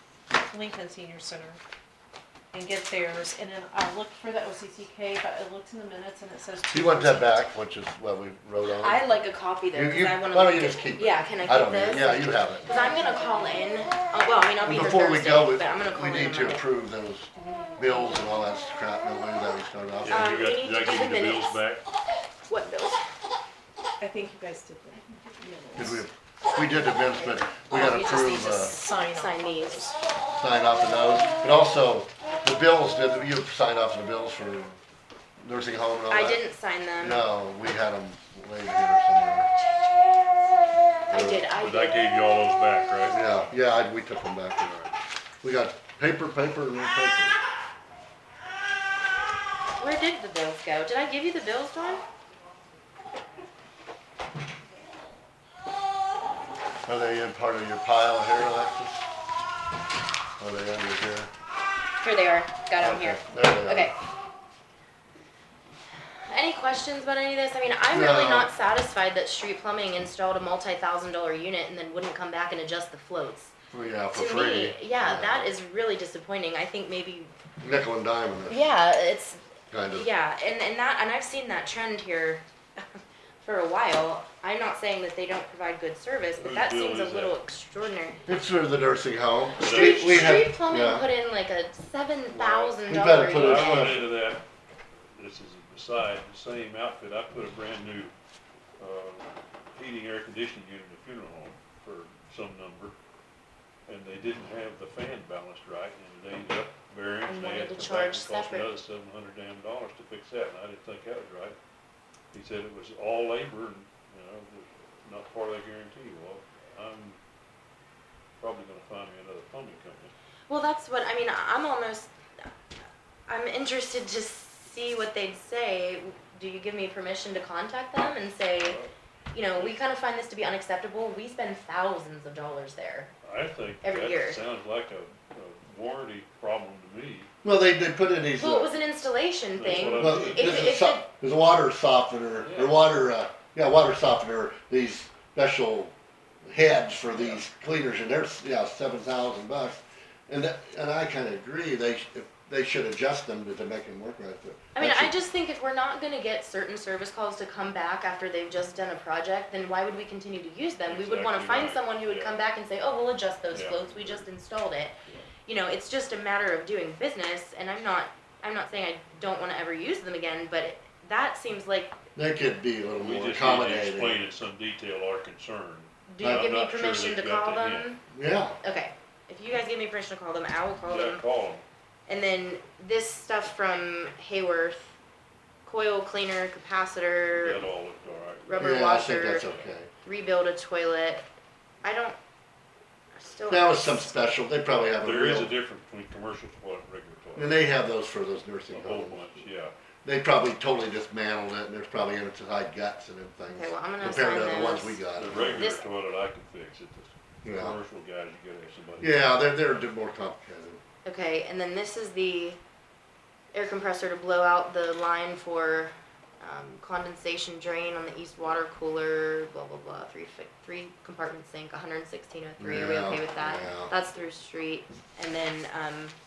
Lincoln Senior Center and get theirs, and then I looked for the OCCK, but I looked in the minutes and it says. He wants that 2%. back, which is what we wrote on. I'd like a copy though, You- because you- I wanna. why don't look you at- just keep it? Yeah, can I I don't, keep need- this? yeah, you have it. Cause I'm gonna call in, uh, well, I mean, I'll be here Before we Thursday, go, but I'm gonna call we, in we on need to Monday. approve those bills and all that crap, and we, that we started off with. Um, Yeah, you we got, need did I to give do you the bills minutes. back? What bills? I think you guys did that. Did we, we did the minutes, but we gotta You Oh, just need approve, to uh, Sign off. Sign these. sign off on those, but also, the bills, did, you signed off the bills for nursing home and all that? I didn't sign them. No, we had them way here somewhere. I did, I But I did. gave you all those back, right? Yeah, yeah, I- we took them back, all right. We got paper, paper, and more paper. Where did the bills go? Did I give you the bills, Dawn? Are they in part of your pile here, Alexis? Are they under here? Here they are. Got them Okay, here. There they are. Okay. Any questions about any of this? I mean, I'm really No. not satisfied that Street Plumbing installed a multi-thousand dollar unit and then wouldn't come back and adjust the floats. Well, Yeah, for To free. me, yeah, that is really disappointing. I think maybe, Nickel and diamond, it's yeah, it's, kind of. yeah, and, and that, and I've seen that trend here for a while. I'm not saying that they don't provide good service, but Whose that bill seems a is little that? extraordinary. It's for the nursing home. Street, We have- Street Plumbing yeah. put in like a seven thousand We better dollar put it unit. I on. went into that, this is a aside, the same outfit, I put a brand new, uh, heating, air conditioning unit in a funeral home for some number. And they didn't have the fan balanced right, and it ended up variance, And and they wanted had to to come back charge and cost separate. another seven hundred damn dollars to fix that, and I didn't think that was right. He said it was all labor and, you know, it was not part of the guarantee, well, I'm probably gonna find me another plumbing company. Well, that's what I mean. I'm almost, I'm interested to see what they'd say. Do you give me permission to contact them and say, you know, we kind of find this to be unacceptable. We spend thousands of dollars there. I think Every year. that sounds like a, a warranty problem to me. Well, they, they put in these. Well, it uh, was an installation That's thing. what Well, If- this if is, so- there's a water softener, Yeah. or water, uh, yeah, water softener, these special heads for these cleaners, and they're, s- yeah, seven thousand bucks. And that, and I kinda agree, they, sh- if- they should adjust them to make them work right there. I mean, I That's- just think if we're not going to get certain service calls to come back after they've just done a project, then why would we continue to use them? We would want to Exactly find right. someone who would Yeah. come back and say, oh, we'll adjust those Yeah. floats. We just installed it. You know, it's just a matter of doing business, and I'm not, I'm not saying I don't want to ever use them again, but it, that seems like, They could be a little We more just need to accommodating. explain in some detail our concern. do you I'm give me not sure permission to they've got call that yet. them? Yeah, Okay, if you guys give me permission to call them, I will call Yeah, them. call 'em. And then this stuff from Hayworth, coil cleaner, capacitor, that all looked all right. rubber yeah, I think washer. that's okay. rebuild a toilet. I don't. I still. That was some special, they probably have a There is a real, difference between commercial toilet and and regular they have those for those toilet, nursing a whole homes. bunch, yeah. They probably totally dismantled it, and there's probably inside guts and everything. Okay, well, I'm gonna Compared assign to the ones we those. got. The regular This- toilet I can fix, it's the Yeah. commercial guys, you gotta have somebody. Yeah, they're, they're a bit more complicated. Okay, and then this is the air compressor to blow out the line for um, condensation drain on the east water cooler. Blah blah blah. Three fi- three compartment sink. 11603. Are we okay Yeah, with that? yeah. That's through street. And then um,